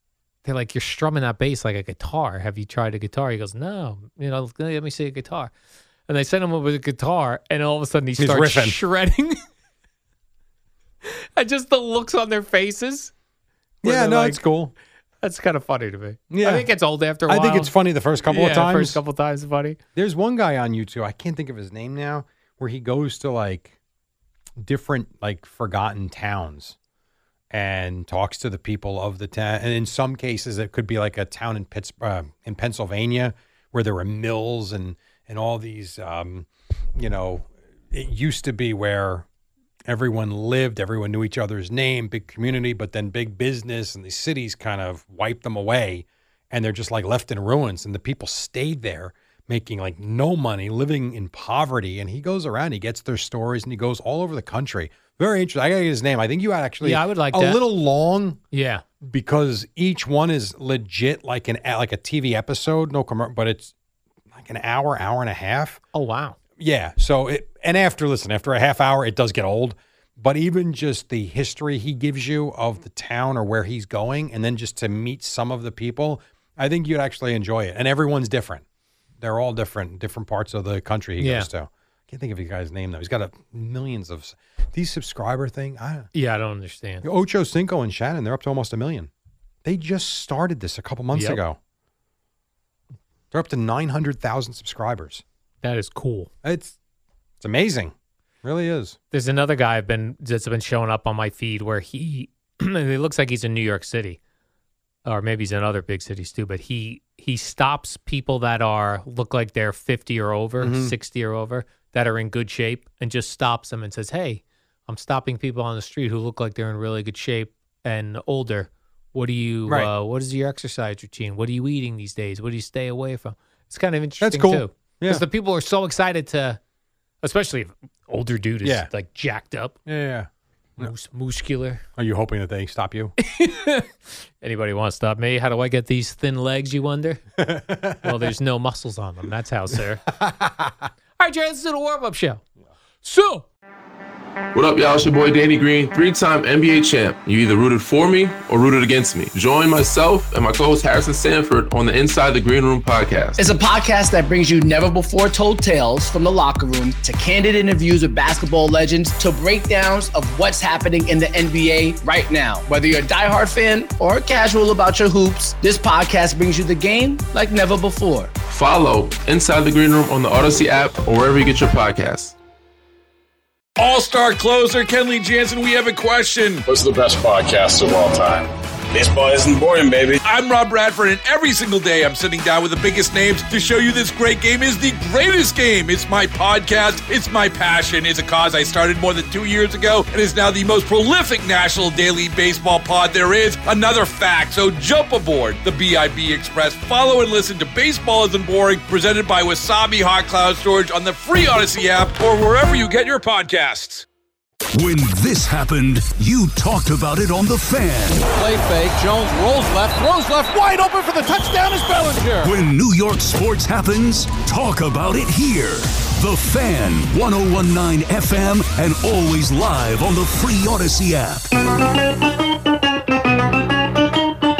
they're like, you're strumming that bass like a guitar. Have you tried a guitar? He goes, no. You know, let me see a guitar. And they send him over the guitar, and all of a sudden he He's starts riffing. shredding. and just the looks on their faces. where Yeah, they're no, like- it's cool. That's kind of funny to me. Yeah. I think it's old after a I while. think it's funny the first couple of Yeah, times. First couple times, funny. There's one guy on YouTube, I can't think of his name now, where he goes to like different like forgotten towns and talks to the people of the town. And in some cases it could be like a town in Pitts uh, in Pennsylvania where there were mills and and all these um you know, it used to be where everyone lived, everyone knew each other's name, big community, but then big business and these cities kind of wiped them away and they're just like left in ruins. And the people stayed there making like no money, living in poverty. And he goes around, he gets their stories and he goes all over the country. Very interesting. I gotta get his name. I think you had actually Yeah, I would like a that. little long Yeah. because each one is legit like an like a TV episode, no commercial, but it's like an hour, hour and a half. Oh wow. Yeah. So it and after listen, after a half hour, it does get old. But even just the history he gives you of the town or where he's going, and then just to meet some of the people, I think you'd actually enjoy it. And everyone's different; they're all different, different parts of the country he Yeah. goes to. Can't think of his guy's name though. He's got a millions of s- these subscriber thing. I, Yeah, I don't understand. Ocho Cinco and Shannon, they're up to almost a million. They just started this a couple months Yep. ago. They're up to nine hundred thousand subscribers. That is cool. It's it's amazing. Really is. There's another guy I've been that's been showing up on my feed where he it looks like he's in New York City. Or maybe he's in other big cities too, but he he stops people that are look like they're 50 or over, Mm-hmm. 60 or over that are in good shape and just stops them and says, "Hey, I'm stopping people on the street who look like they're in really good shape and older. What do you Right. uh, what is your exercise routine? What are you eating these days? What do you stay away from?" It's kind of interesting cool. too. Yeah. Because the people are so excited to especially if older dude is Yeah. like jacked up, Yeah. mus- muscular. Are you hoping that they stop you? Anybody want to stop me? How do I get these thin legs? You wonder. well, there's no muscles on them. That's how, sir. All right, Jared, let's do the warm-up show. So, What up, y'all? It's your boy Danny Green, three time NBA champ. You either rooted for me or rooted against me. Join myself and my co host Harrison Sanford on the Inside the Green Room podcast. It's a podcast that brings you never before told tales from the locker room to candid interviews with basketball legends to breakdowns of what's happening in the NBA right now. Whether you're a diehard fan or casual about your hoops, this podcast brings you the game like never before. Follow Inside the Green Room on the Odyssey app or wherever you get your podcasts. All star closer Kenley Jansen, we have a question. What's the best podcast of all time? Baseball isn't boring, baby. I'm Rob Bradford, and every single day I'm sitting down with the biggest names to show you this great game is the greatest game. It's my podcast, it's my passion, it's a cause I started more than two years ago, and is now the most prolific national daily baseball pod there is. Another fact, so jump aboard the BIB Express. Follow and listen to Baseball Isn't Boring, presented by Wasabi Hot Cloud Storage on the free Odyssey app or wherever you get your podcasts. When this happened, you talked about it on The Fan. Play fake. Jones rolls left, throws left, wide open for the touchdown is Bellinger. When New York sports happens, talk about it here. The Fan, 1019 FM, and always live on the free Odyssey app.